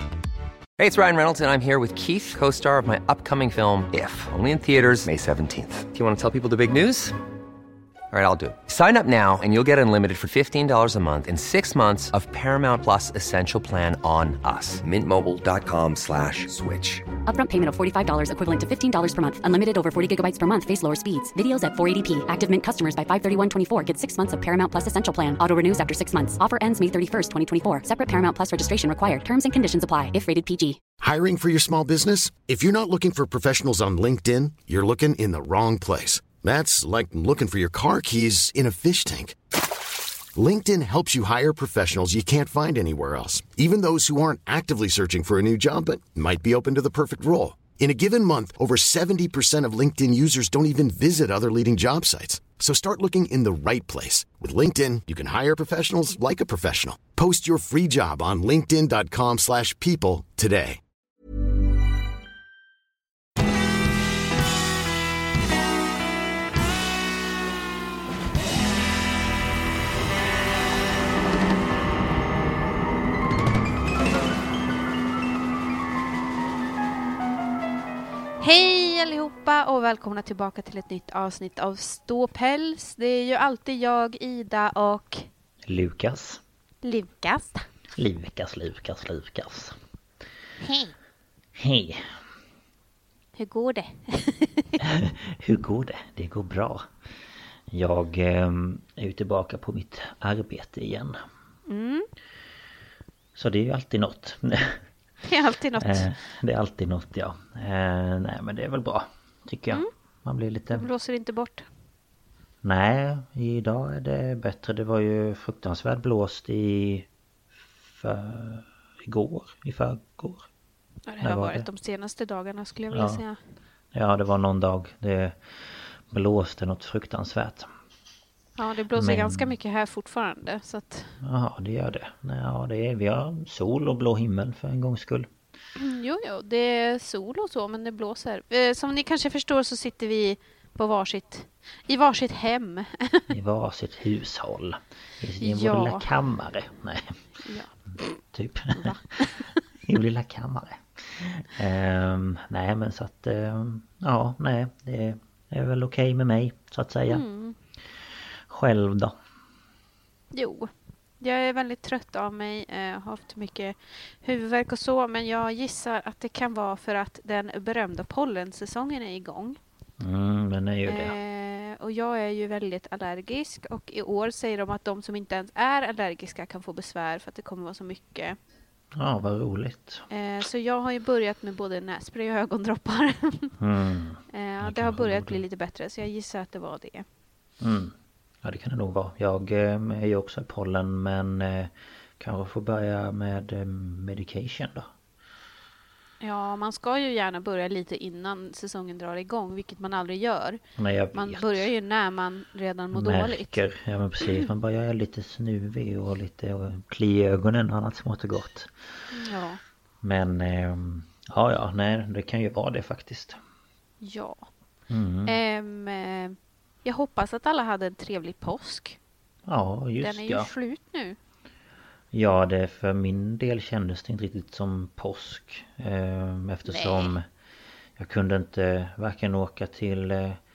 Hey, it's Ryan Reynolds, and I'm here with Keith, co star of my upcoming film, If, only in theaters, May 17th. Do you want to tell people the big news? All right, I'll do it. Sign up now and you'll get unlimited for $15 a month in six months of Paramount Plus Essential Plan on us. Mintmobile.com slash switch. Upfront payment of $45 equivalent to $15 per month. Unlimited over 40 gigabytes per month. Face lower speeds. Videos at 480p. Active Mint customers by 531.24 get six months of Paramount Plus Essential Plan. Auto renews after six months. Offer ends May 31st, 2024. Separate Paramount Plus registration required. Terms and conditions apply if rated PG. Hiring for your small business? If you're not looking for professionals on LinkedIn, you're looking in the wrong place. That's like looking for your car keys in a fish tank. LinkedIn helps you hire professionals you can't find anywhere else, even those who aren't actively searching for a new job but might be open to the perfect role. In a given month, over 70% of LinkedIn users don't even visit other leading job sites. So start looking in the right place. With LinkedIn, you can hire professionals like a professional. Post your free job on linkedin.com slash people today. Hej allihopa och välkomna tillbaka till ett nytt avsnitt av Ståpäls. Det är ju alltid jag, Ida och Lukas. Lukas. Lukas, Lukas, Lukas. Hej. Hej. Hur går det? Hur går det? Det går bra. Jag eh, är ju tillbaka på mitt arbete igen. Mm. Så det är ju alltid något. Det är alltid något. Eh, det är alltid något ja. Eh, nej men det är väl bra. Tycker jag. Mm. Man blir lite... Blåser inte bort. Nej, idag är det bättre. Det var ju fruktansvärt blåst i... För... Igår? I förrgår? Ja, det har var varit det? de senaste dagarna skulle jag vilja Ja. säga. Ja, det var någon dag. Det blåste något fruktansvärt. Ja, det blåser Men- ganska mycket här fortfarande så att... Jaha, det gör det. Ja, det är, vi har sol och blå himmel för en gångs skull. Mm, Jo, jo, det är sol och så men det blåser. Eh, Som ni kanske förstår så sitter vi på varsitt... I varsitt hem. I varsitt hushåll. I, i vår Ja. lilla kammare. Nej, ja. typ. I vår lilla kammare. Ehm, nej, men så att... ehm, ja, nej. Det är väl okej med mig, så att säga. Mm. Själv då? Jo, jag är väldigt trött av mig. eh, har haft mycket huvudvärk och så. Men jag gissar att det kan vara för att den berömda pollensäsongen är igång. Mm, men är ju det. Eh, och jag är ju väldigt allergisk. Och i år säger de att de som inte ens är allergiska kan få besvär för att det kommer vara så mycket. Ja, vad roligt. Eh, så jag har ju börjat med både nässpray och ögondroppar. Mm, eh, det har börjat bli lite bättre så jag gissar att det var det. mm. Ja, det kan det nog vara. Jag eh, är ju också i pollen, men eh, kanske får börja med eh, medication då. Ja, man ska ju gärna börja lite innan säsongen drar igång, vilket man aldrig gör. Nej, jag Man börjar ju när man redan mår dåligt. Märker. Ja men precis, man börjar lite snuvig och lite och kli i ögonen och annat smått och gott. Ja. Men ehm, ja ja, nej det kan ju vara det faktiskt. ja. Mm. Ehm, eh, jag hoppas att alla hade en trevlig påsk. Ja just Den är ju ja. slut nu. Ja det för min del kändes det inte riktigt som påsk. ehm, eftersom Nej. jag kunde inte varken åka till eh,